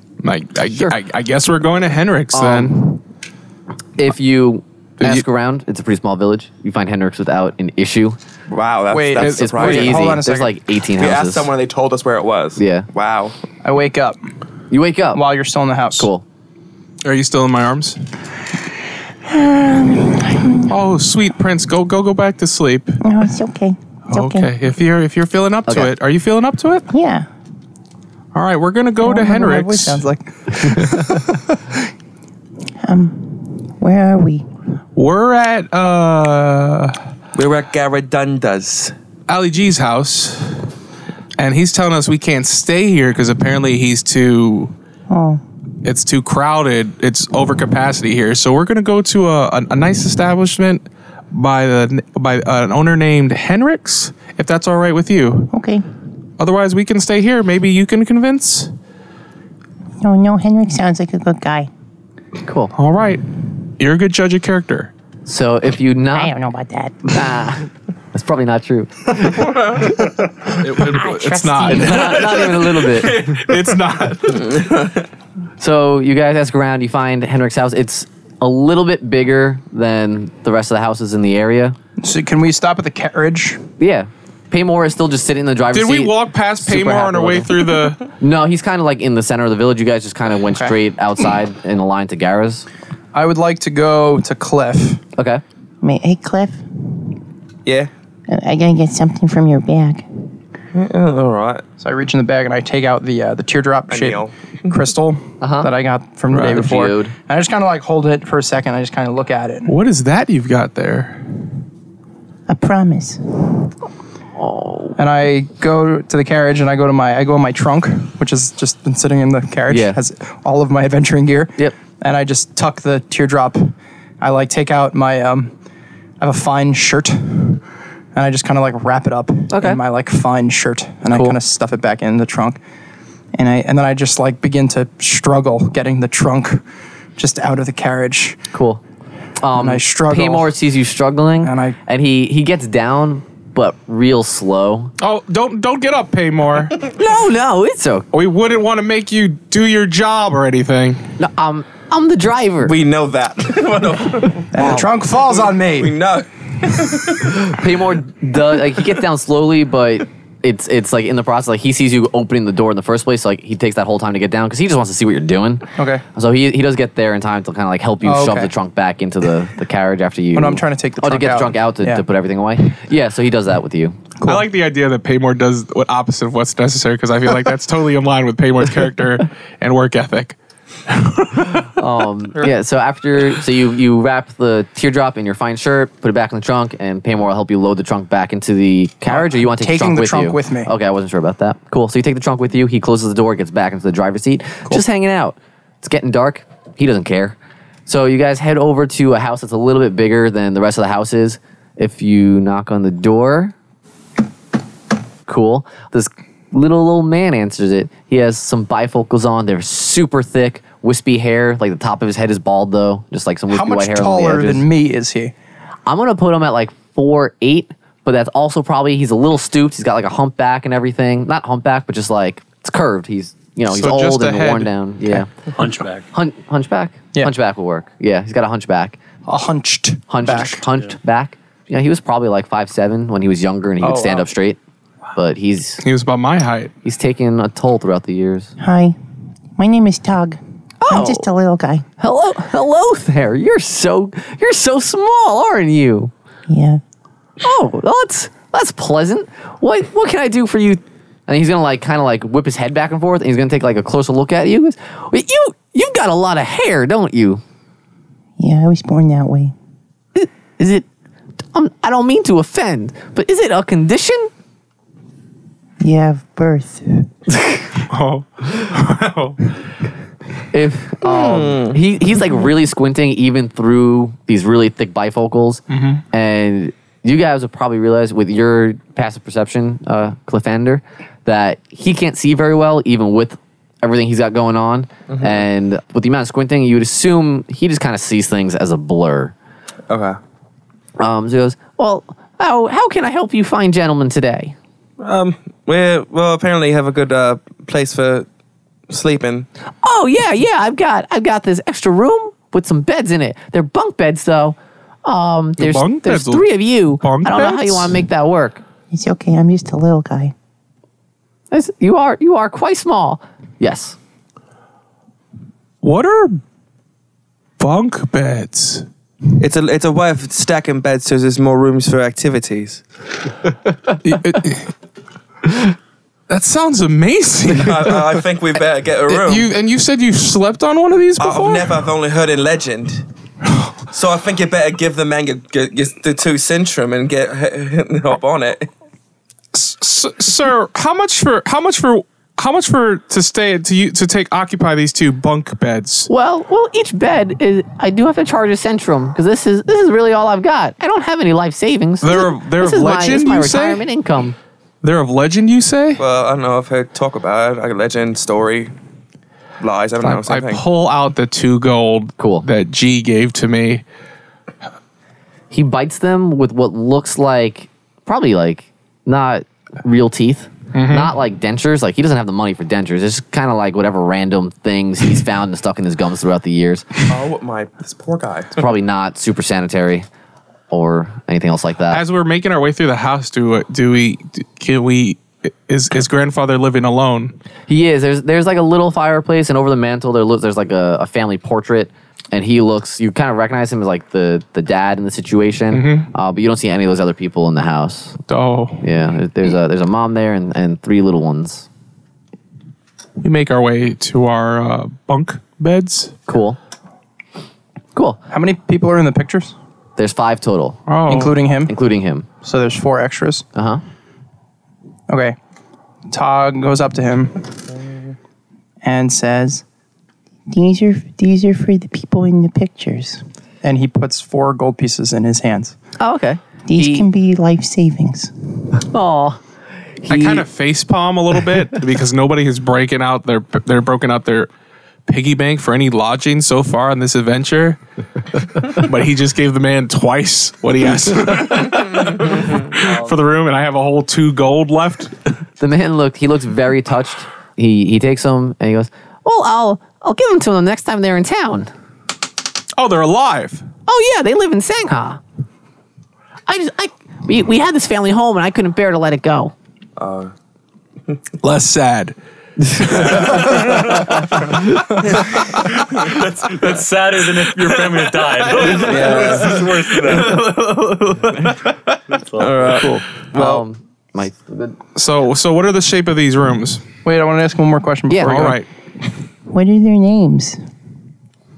Like, I, Sure. I, I guess we're going to Henrik's Um, then. if you You- ask around, it's a pretty small village. You find Hendrix without an issue. Wow, that's, Wait, it's- that's It's pretty surprising. easy. hold on a There's second. like 18 we houses. asked someone, they told us where it was. Yeah. Wow. I wake up you wake up. while you're still in the house. Cool. Are you still in my arms? oh, sweet prince, go go go back to sleep. No, it's okay. It's okay. Okay, if you're if you're feeling up to Okay. it, are you feeling up to it? Yeah. All right, we're gonna go to I wonder what my voice Henrik's. sounds like. Where are we? We're at uh We were at Garradundas. Ali G's house, and he's telling us we can't stay here because apparently he's too. Oh. It's too crowded. It's over capacity here, so we're gonna go to a, a, a nice establishment by the by an owner named Henricks, if that's all right with you. Okay. Otherwise, we can stay here. Maybe you can convince. No, no, Henrik sounds like a good guy. Cool. All right, you're a good judge of character. So if you I don't not, know about that. that's probably not true. it's trust not. you. not, not even a little bit. it's not. So you guys ask around. You find Hendrix's house. It's a little bit bigger than the rest of the houses in the area. So can we stop at the carriage? Yeah. Paymore is still just sitting in the driver's Did seat. we walk past Super Paymore on happy our way with it. through the? No, he's kind of like in the center of the village. You guys just kind of went straight outside in a line to Gara's. I would like to go to Cliff. Okay. Ma- Hey, Cliff, Yeah. uh, I gotta get something from your bag. Oh, all right. So I reach in the bag and I take out the uh, the teardrop kneel. shaped crystal that I got from the day Uh-huh. Right. before. Geode. And I just kind of like hold it for a second. I just kind of look at it. What is that you've got there? A promise. And I go to the carriage and I go to my I go in my trunk, which has just been sitting in the carriage. Yeah. Has all of my adventuring gear. Yep. And I just tuck the teardrop. I like take out my um I have a fine shirt. And I just kind of like wrap it up Okay. in my like fine shirt, and I Cool. kind of stuff it back in the trunk, and I and then I just like begin to struggle getting the trunk just out of the carriage. Cool. Um, And I struggle. Paymore sees you struggling, And I- and he he gets down, but real slow. Oh, don't don't get up, Paymore. No, no, it's okay. we wouldn't want to make you do your job or anything. No, um, I'm the driver. We know that. What the- And the trunk falls on me. we know. Paymore does like he gets down slowly, but it's it's like in the process. Like he sees you opening the door in the first place, so, like he takes that whole time to get down because he just wants to see what you're doing. Okay. So he he does get there in time to kind of like help you Oh, shove okay. the trunk back into the the carriage after you. Oh, no, I'm trying to take the oh to trunk get the out. trunk out to, Yeah. to put everything away. Yeah, so he does that with you. I like the idea that Paymore does what opposite of what's necessary because I feel like that's totally in line with Paymore's character and work ethic. Um, yeah. So after, so you you wrap the teardrop in your fine shirt, put it back in the trunk, and Paymore will help you load the trunk back into the carriage. Or you want to take Taking the the trunk trunk you? with me. Okay, I wasn't sure about that. Cool. So you take the trunk with you. He closes the door, gets back into the driver's seat, just hanging out. It's getting dark. He doesn't care. So you guys head over to a house that's a little bit bigger than the rest of the houses. If you knock on the door, cool. This little old man answers it. He has some bifocals on. They're super thick, wispy hair. Like the top of his head is bald though, just like some wispy How much white hair on taller the edges. than me is he? I'm gonna put him at like four eight, but that's also probably he's a little stooped. He's got like a humpback and everything. Not humpback, but just like it's curved. He's you know he's So just old a and head. worn down. Yeah, Hunchback. Hun- hunchback. Yeah. hunchback will work. Yeah, he's got a hunchback. A hunched Hunched, back. hunched back. Yeah, he was probably like five seven when he was younger and he Oh, could stand wow. up straight. But he's He was about my height. he's taken a toll throughout the years. Hi, my name is Tog. I'm Oh. just a little guy. Hello, hello there. You're so you're so small, aren't you? Yeah. Oh, well, that's that's pleasant. What what can I do for you? And he's gonna like kind of like whip his head back and forth, and he's gonna take like a closer look at you. Well, You you've got a lot of hair, don't you? Yeah, I was born that way. Is it? I'm, I don't mean to offend, but is it a condition? Yeah, of birth. Oh, If um, he he's like really squinting even through these really thick bifocals, and you guys would probably realize with your passive perception, uh, Cliffander, that he can't see very well even with everything he's got going on. And with the amount of squinting, you would assume he just kind of sees things as a blur. Okay. Um, so he goes, Well, how, how can I help you fine gentlemen today? We well apparently have a good uh, place for sleeping. Oh yeah, yeah. I've got I've got this extra room with some beds in it. They're bunk beds though. Um, there's bunk there's beds will- three of you. bunk I don't know how beds? you want to make that work. It's okay. I'm used to little guy. That's- you are you are quite small. Yes. What are bunk beds? It's a it's a way of stacking beds so there's more rooms for activities. That sounds amazing. I, I think we better get a room. You and you said you slept on one of these before. I've never. I've only heard in legend. So I think you better give the man your, your, your, the two centrum and get hop on it. S- sir, how much for how much for how much for to stay to you to take occupy these two bunk beds? Well, well, each bed is. I do have to charge a centrum because this is this is really all I've got. I don't have any life savings. This They're- is- they're this is my, this is legend, my you say? retirement income. They're of legend, you say? Well, I don't know. I've heard talk about it. Like legend, story, lies. I don't know. I Something. pull out the two gold Cool. that G gave to me. He bites them with what looks like probably like not real teeth, not like dentures. Like he doesn't have the money for dentures. It's kind of like whatever random things he's found and stuck in his gums throughout the years. oh my! This poor guy. Probably not super sanitary or anything else like that. As we're making our way through the house, do uh, do we can we is is grandfather living alone? He is. There's there's like a little fireplace, and over the mantle there looks there's like a, a family portrait, and he looks. You kind of recognize him as like the the dad in the situation, uh, but you don't see any of those other people in the house. Oh, Yeah, there- there's a there's a mom there and and three little ones. we make our way to our uh, bunk beds. Cool, cool. How many people are in the pictures, There's five total, Oh, including him? including him. So there's four extras. Uh huh. Okay. Tog goes up to him and says, These are these are for the people in the pictures. and he puts four gold pieces in his hands. Oh, okay. These He- can be life savings. Aw. I kind of face palm a little bit because nobody is breaking out their they're broken out their piggy bank for any lodging so far in this adventure. but he just gave the man twice what he asked for the room, and I have a whole two gold left. The man looked. He looks very touched. He he takes them and he goes. Well, Oh, I'll I'll give them to them next time they're in town. Oh, they're alive. Oh yeah, they live in Sangha. I just I we, we had this family home and I couldn't bear to let it go. Less sad. That's sadder than if your family had died. Yeah. It's worse than that. All right. Cool. Well, um, my So, so what are the shape of these rooms? Wait, I want to ask one more question before Yeah. we All go. right. What are their names?